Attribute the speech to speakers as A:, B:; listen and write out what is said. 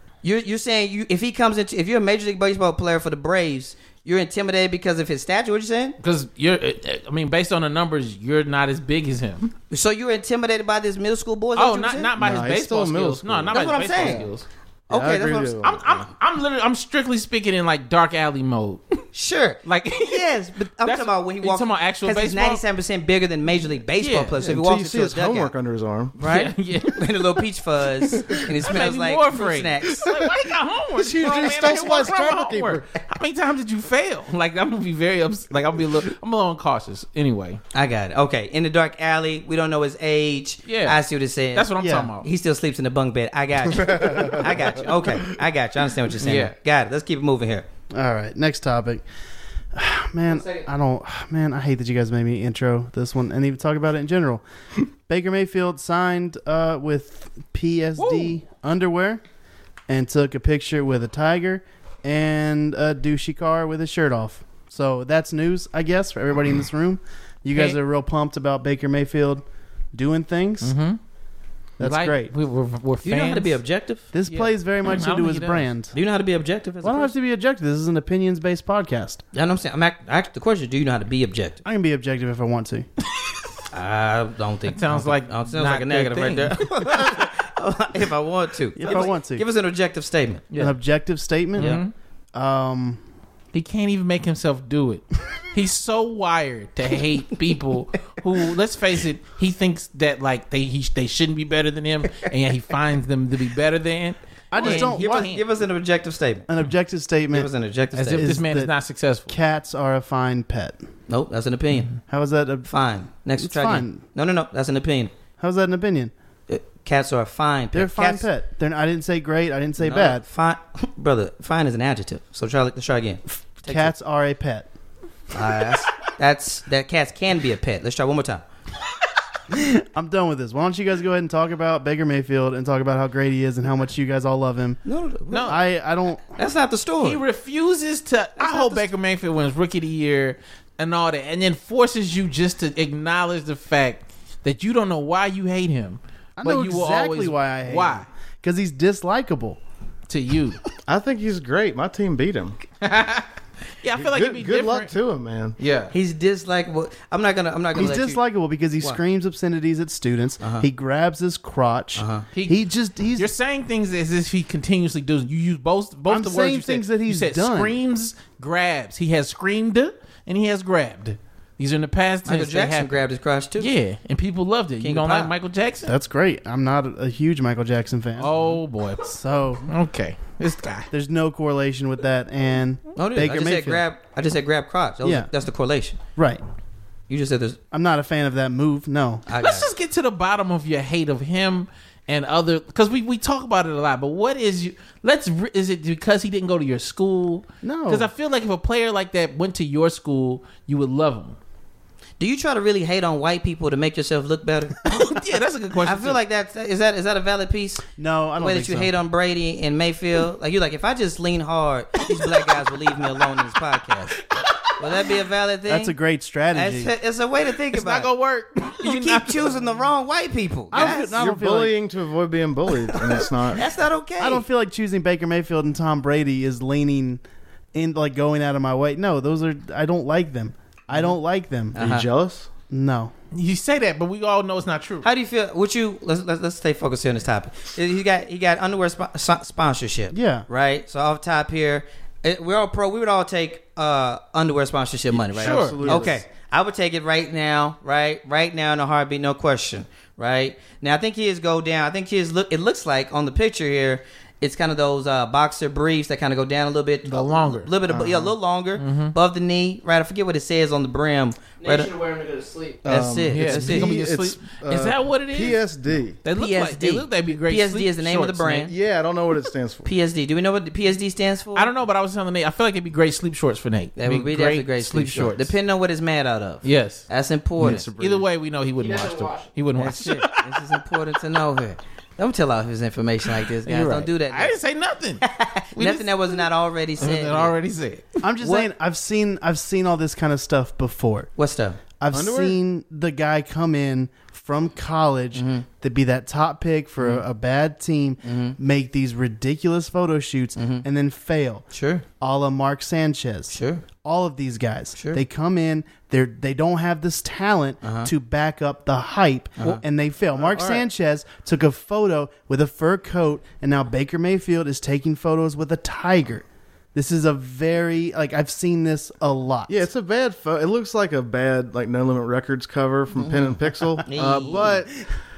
A: you're you're saying you if he comes into if you're a Major League Baseball player for the Braves, you're intimidated because of his stature. What you saying?
B: Because you're, uh, I mean, based on the numbers, you're not as big as him.
A: So you're intimidated by this middle school boy? Is that
B: Oh,
A: what you're
B: not
A: saying?
B: not by
C: Nah,
B: his
C: he's still
B: baseball
C: in middle
B: skills. No,
C: school.
B: not
A: That's
B: by
A: what
B: his
A: I'm
B: baseball
A: saying.
B: skills.
C: Yeah, I
A: Okay, that's
C: agree
A: what I'm
C: with you
A: saying.
C: on
B: I'm,
C: that.
B: I'm, I'm literally, I'm strictly speaking in like dark alley mode.
A: Sure.
B: Like,
A: yes, but I'm
B: That's-
A: talking about when he
B: you
A: walks.
B: talking about actual
A: 'cause
B: baseball?
A: He's 97% bigger than Major League Baseball
B: Yeah,
A: players. So if he
C: Until
A: walks
C: you
A: into
C: see his
A: a dugout,
C: homework under his arm.
A: right?
B: Yeah, yeah.
A: and a little peach fuzz, and it smells
B: me
A: like
B: more
A: fruit
B: afraid.
A: snacks.
B: like, why you got homework?
C: You
B: Come on,
C: just
B: man,
C: don't
B: I can't
C: want
B: walk around
C: Struggle
B: with homework. How many times did you fail? Like, I'm gonna be very upset. Like, I'm be a little, I'm a little cautious. Anyway,
A: I got it. Okay, in the dark alley. We don't know his age.
B: Yeah.
A: I see what it's saying.
B: that's what I'm
D: Yeah.
B: talking about.
A: He still sleeps in the bunk bed. I got you. I got you. Okay, I got you. I understand what you're saying.
B: Yeah.
A: Got it. Let's keep it moving here.
D: All right, next topic. Man, I don't. Man, I hate that you guys made me intro this one and even talk about it in general. Baker Mayfield signed uh, with PSD underwear and took a picture with a tiger and a douchey car with his shirt off. So that's news, I guess, for everybody in this room. You guys
B: Hey.
D: are real pumped about Baker Mayfield doing things.
B: Mm-hmm.
D: That's
B: like,
D: great.
B: We, we're, we're fans.
A: Do you know how to be objective?
D: This
B: Yeah.
D: plays very
B: I
D: much
B: don't
D: into
B: think
D: his
B: he does.
D: brand.
A: Do you know how to be objective? As
D: Why
A: a
D: don't I have
A: person?
D: to be objective? This is an opinions based podcast.
A: You know what I'm saying. I'm act- act- the question: Do you know how to be objective?
D: I can be objective if I want to.
A: I don't think
B: That sounds like
A: Oh, it sounds
B: not
A: like a
B: good
A: negative right
B: thing.
A: there. if I want to,
D: If
A: Give
D: I
A: us-
D: want to.
A: give us an objective statement.
D: An objective statement.
A: Yeah.
B: Mhm.
D: Um,
B: He can't even make himself do it. He's so wired to hate people who, let's face it, he thinks that like they he, they shouldn't be better than him, and yet he finds them to be better than.
D: I just
B: And
D: don't
B: he
A: Give us,
B: can't.
A: give us an objective statement.
D: an objective
A: Give
D: statement.
A: us an objective
B: as if
A: statement.
B: this
D: is
B: man is
D: that-
B: not successful.
D: Cats are a fine pet.
A: nope, that's an opinion.
D: How is that? A,
A: Fine. Next
D: Mm-hmm. It's
A: track.
D: fine.
A: No, no, no. That's an opinion.
D: how is that an opinion?
A: Uh, Cats are a fine. Pet.
D: They're a fine
A: Cats-
D: pet. They're. I didn't say great. I didn't say
A: No,
D: bad.
A: Fine, brother. Fine is an adjective. So try. Let's try again. Take
D: Cats are a pet. Ah,
A: two. Uh, that's, that's that. Cats can be a pet. Let's try one more time.
D: I'm done with this. Why don't you guys go ahead and talk about Baker Mayfield and talk about how great he is and how much you guys all love him?
A: No, no,
B: No,
D: I. I don't.
A: that's not the story.
B: he refuses to. I hope Baker Mayfield wins Rookie of the Year and all that, and then forces you just to acknowledge the fact that you don't know why you hate him.
D: I know
B: you will
D: exactly
B: always-
D: why I hate
B: why
D: Because he's dislikable.
B: to you.
C: I think he's great. My team beat him.
B: Yeah, I feel like
C: good
B: it'd be
C: good
B: different.
C: luck to him, man.
B: Yeah,
A: He's dislikable. I'm not gonna. I'm not gonna.
D: He's
A: let you- Uh-huh.
D: dislikable because he screams obscenities at students. He grabs his crotch. He, he just. He's.
B: You're saying things as if he continuously does. You use both both
D: I'm
B: the words.
D: saying
B: you said.
D: things that he's
B: you said
D: done.
B: Screams, grabs. He has screamed and he has grabbed. These are in the past
A: Michael
B: tense. They
A: Jackson
B: have
A: grabbed his crotch too.
B: Yeah, and people loved it.
A: King
B: you
A: of
B: don't
A: pop. Uh,
B: like Michael Jackson?
D: that's great. I'm not a, a huge Michael Jackson fan.
B: oh boy.
D: So
B: Okay, this guy.
D: There's no correlation with that and
A: No, Oh, dude, I
D: Baker
A: just
D: Mayfield.
A: said grab. I just said grab crotch. That was-
D: Yeah.
A: that's the correlation.
D: right.
A: You just said there's.
D: I'm not a fan of that move. No.
A: I
B: Let's
A: got
B: just get to the bottom of your hate of him and other because we, we talk about it a lot. But what is you? Let's re- is it because he didn't go to your school?
D: No.
B: because I feel like if a player like that went to your school, you would love him.
A: Do you try to really hate on white people to make yourself look better?
B: yeah, that's a good
A: I
B: question.
A: feel like that's is that is that a valid piece?
D: No, I
A: The
D: don't
A: way
D: think
A: that you
D: so.
A: hate on Brady and Mayfield, like you're like, if I just lean hard, these black guys will leave me alone in this podcast. Will that be a valid thing?
D: That's a great strategy.
A: It's, it's a way to think
B: it's
A: about.
B: not gonna work.
A: it. You keep choosing the wrong white people.
D: I
A: guys.
D: don't, feel- I
C: You're
D: don't feel like,
C: bullying to avoid being bullied, and it's not.
A: That's not okay.
D: I don't feel like choosing Baker Mayfield and Tom Brady is leaning in like going out of my way. No, those are I don't like them.
A: Mm-hmm.
D: I don't like them.
A: Uh-huh.
C: Are you jealous?
D: No.
B: You say that, but we all know it's not true.
A: How do you feel? Would you let's let's, let's stay focused here on this topic? He got he got underwear sp- so- sponsorship.
D: Yeah.
A: Right. So off top here, it, we're all pro. We would all take uh, underwear sponsorship money, right?
B: Sure.
C: Absolutely.
A: Okay. I would take it right now. Right. Right now in a heartbeat, no question. Right. Now I think his go down. I think his look. It looks like on the picture here. It's kind of those uh, boxer briefs that kind of go down a little bit,
B: The Uh-huh. Mm-hmm. longer.
A: a little bit, ab- yeah, a little longer, above the knee, right? I forget what it says on the brim. Right,
E: should wear him to go to sleep.
A: that's
C: Um,
A: it.
B: yeah,
A: that's
B: it's
A: it.
B: gonna be asleep.
A: uh,
B: Is that what it is?
C: PSD.
B: They look like they
A: PSD.
B: look. They'd be great.
A: PSD
B: sleep
A: is the name of the
B: shorts,
A: brand.
B: Nate.
C: Yeah, I don't know what it stands for.
A: PSD. Do we know what the PSD stands for?
B: I don't know, but I was telling Nate. I feel like it'd be great sleep shorts for Nate.
A: That would be definitely great sleep, shorts. Depending on what it's mad out of.
B: Yes.
A: That's important.
B: Either way, we know he wouldn't
E: doesn't
B: watch them.
E: watch.
B: He wouldn't
A: That's
B: watch
A: shit. This is important to know here. Don't tell out his information like this, guys.
B: You're
A: Don't
B: right.
A: do that.
B: I didn't say nothing. We
A: Nothing
B: just-
A: that was not already said.
B: That already said.
D: I'm just
A: What-
D: saying I've seen I've seen all this kind of stuff before.
A: What stuff?
D: I've
C: Underwear?
D: seen the guy come in from college to be that top pick for a, a bad team, make these ridiculous photo shoots, and then fail.
A: Sure.
D: A la Mark Sanchez.
A: Sure.
D: All of these guys.
A: Sure.
D: They come in, they're they don't have this talent to back up the hype and they fail. Mark Sanchez took a photo with a fur coat and now Baker Mayfield is taking photos with a tiger. This is a very like I've seen this a lot.
C: Yeah, it's a bad photo. It looks like a bad like No Limit Records cover from Pen and Pixel. Uh, but